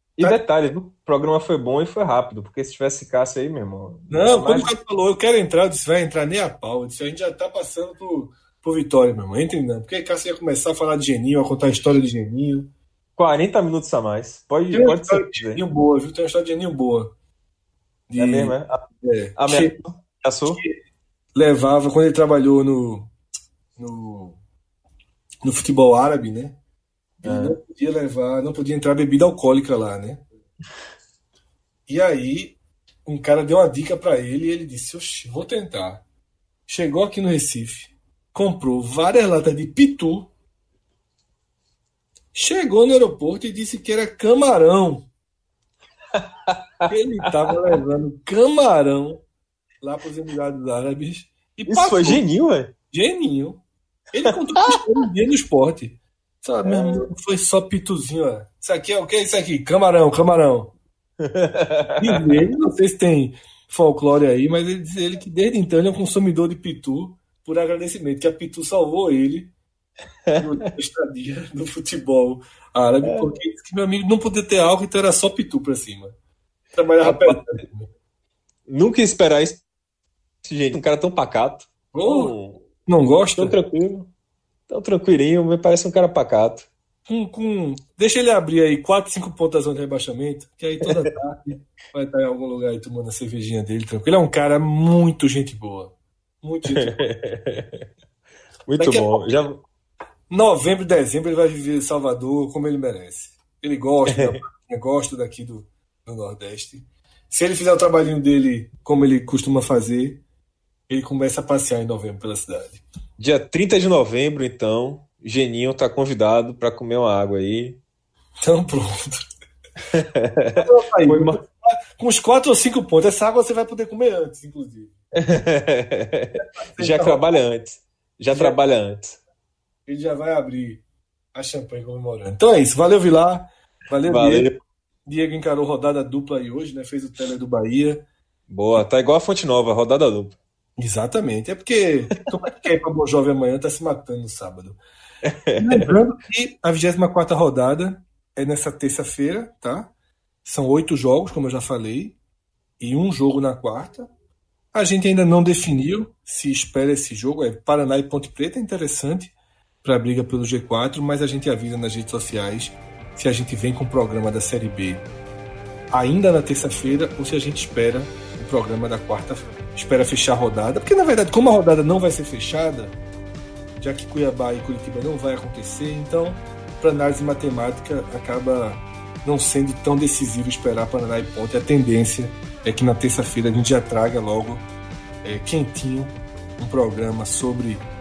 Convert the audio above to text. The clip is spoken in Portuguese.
E tá? detalhe, o programa foi bom e foi rápido, porque se tivesse Cássio aí, meu irmão. Não, como o cara falou, eu quero entrar, eu disse, vai entrar nem a pau. Eu disse, a gente já tá passando por, por vitória, meu irmão. Entre não. Porque Cássio ia começar a falar de Geninho, a contar a história de Geninho. 40 minutos a mais. Pode, tem pode ser. De Geninho boa, viu? Tem uma história de Geninho boa. De, é mesmo, é? A, é, a minha. Levava, quando ele trabalhou no, no, no futebol árabe, né? É. Não podia levar, não podia entrar bebida alcoólica lá, né? E aí, um cara deu uma dica para ele e ele disse: Oxi, vou tentar. Chegou aqui no Recife, comprou várias latas de pitu, chegou no aeroporto e disse que era camarão. ele estava levando camarão lá para os Emirados Árabes. E Isso passou. foi geninho, velho? Geninho. Ele contou um dia no esporte. Sabe, é. mesmo, foi só pituzinho, ó. Isso aqui é o que é isso aqui? Camarão, camarão. e ele, não sei se tem folclore aí, mas ele diz ele que desde então ele é um consumidor de pitu por agradecimento, que a pitu salvou ele no estadia do futebol árabe, é. porque disse que meu amigo não podia ter álcool, então era só pitu pra cima. Trabalhava perto. Nunca ia esperar esse jeito, um cara tão pacato. Oh, não gosta? Tão tranquilo. Tão tranquilinho, me parece um cara pacato. Com, com... Deixa ele abrir aí 4, 5 pontos da zona de rebaixamento, que aí toda tarde vai estar em algum lugar aí tomando a cervejinha dele, tranquilo. Ele é um cara muito gente boa. Muito gente boa. muito Daqui bom. Já... Novembro, dezembro ele vai viver em Salvador como ele merece. Ele gosta, gosta daqui do, do Nordeste. Se ele fizer o trabalhinho dele como ele costuma fazer, ele começa a passear em novembro pela cidade. Dia 30 de novembro, então, Geninho tá convidado para comer uma água aí. Então pronto. aí, com uns 4 ou 5 pontos. Essa água você vai poder comer antes, inclusive. já trabalha antes. Já, já trabalha antes. Ele já vai abrir a champanhe comemorando. Então é isso. Valeu, Vilar. Valeu, Valeu. Diego. Diego encarou rodada dupla aí hoje, né? Fez o tele do Bahia. Boa, tá igual a Fonte Nova, rodada dupla. Exatamente. É porque como é que quer ir pra Bom Jovem amanhã, tá se matando no sábado. Lembrando que a 24 rodada é nessa terça-feira, tá? São oito jogos, como eu já falei, e um jogo na quarta. A gente ainda não definiu se espera esse jogo. É Paraná e Ponte Preta, é interessante para a briga pelo G4, mas a gente avisa nas redes sociais se a gente vem com o programa da Série B ainda na terça-feira ou se a gente espera o programa da quarta, espera fechar a rodada. Porque na verdade, como a rodada não vai ser fechada, já que Cuiabá e Curitiba não vai acontecer, então, para análise matemática, acaba não sendo tão decisivo esperar Paraná e Ponte. A tendência é que na terça-feira a gente já traga logo é, quentinho um programa sobre